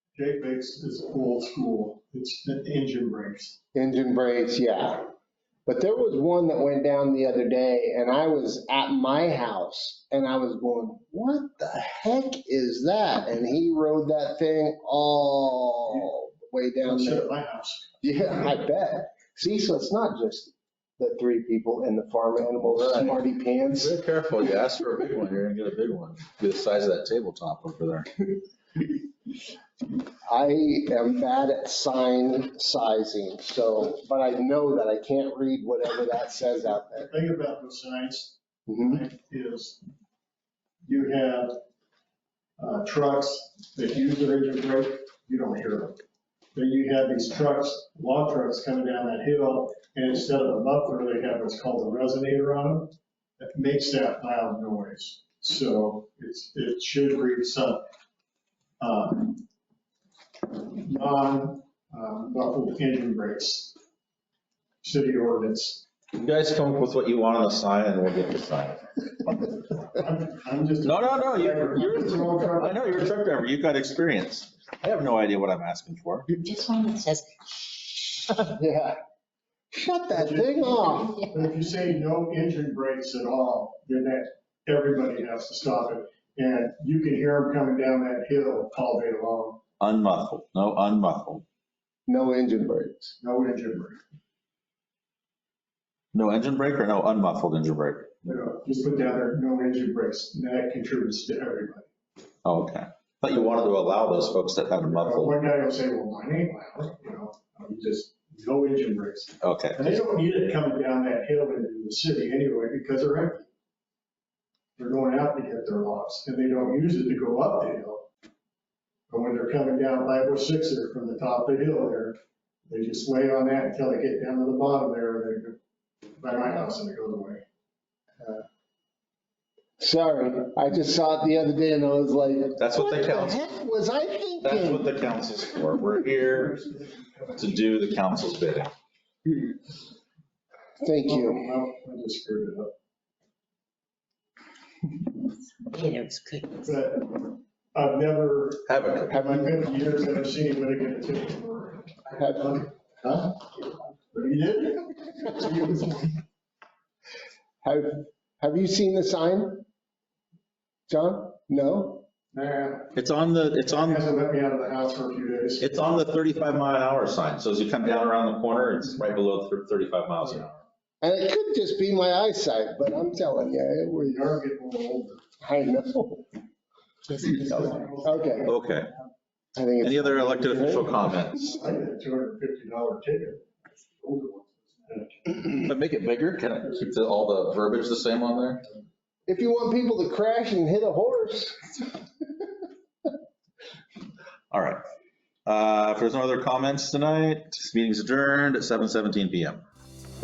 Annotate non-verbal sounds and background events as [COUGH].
Jake makes is old school. It's the engine brakes. Engine brakes, yeah. But there was one that went down the other day and I was at my house and I was going, what the heck is that? And he rode that thing all the way down Shut there. at my house. Yeah, I bet. See, so it's not just the three people and the farm animals, Right. smarty pants. Be careful, you ask for a big one, you're gonna get a big one, be the size of that tabletop over there. I am bad at sign sizing, so, but I know that I can't read whatever that says out The there. thing about those signs Mhm. is you have uh, trucks that use their engine brake, you don't hear them. Then you have these trucks, log trucks coming down that hill, and instead of a muffler, they have what's called a resonator on them that makes that loud noise. So it's, it should read some, um, non, um, muffled engine brakes. City ordinance. You guys come up with what you want on the sign and we'll get the sign. I'm, I'm just. No, no, no, you're, you're, I'm just a log truck. I know, you're a truck driver, you've got experience. I have no idea what I'm asking for. Just one that says, [LAUGHS] Yeah. Shut that thing off. "Oh, But if you say no engine brakes at all, then that, everybody has to stop it. And you can hear them coming down that hill all day long, Unmuffled, no unmuffled, No engine brakes. no engine brake. no engine brake or no unmuffled engine brake? You know, just put down there, no engine brakes, and that contributes to everybody. Oh, Okay, but you wanted to allow those folks that have a muffled, One guy will say, well, mine ain't loud, you know, I'm just, no engine brakes. okay. And they don't need it coming down that hill into the city anyway, because they're empty. They're going out to get their lots, and they don't use it to go up the hill. But when they're coming down 506 there from the top of the hill there, they just lay on that until they get down to the bottom there, and they go by my house and it goes away. Sorry, I just saw it the other day and I was like, That's what the council, heck was I that's thinking? what the council's for, we're here to do the council's bidding. Thank you. Well, I just screwed it up. it was good. But I've never, Have a, have I been years, I've seen anybody get a ticket for it. Have Huh? But he did. He was- have have you seen the sign? John? No? Nah. it's on the, it's on. He hasn't let me out of the house for a few days. It's on the 35 mile an hour sign, so as you come down around the corner, it's right below thir- 35 miles an hour. And it could just be my eyesight, but I'm telling you, We we, are getting a little older. I know. Okay, Okay, I think any it's, other elected official comments? I got a two hundred and fifty dollar ticket. Older ones. But make it bigger, can I keep the- all the verbiage the same on there? if you want people to crash and hit a horse, All right. Uh, If there's no other comments tonight, this meeting's adjourned at 7:17 PM.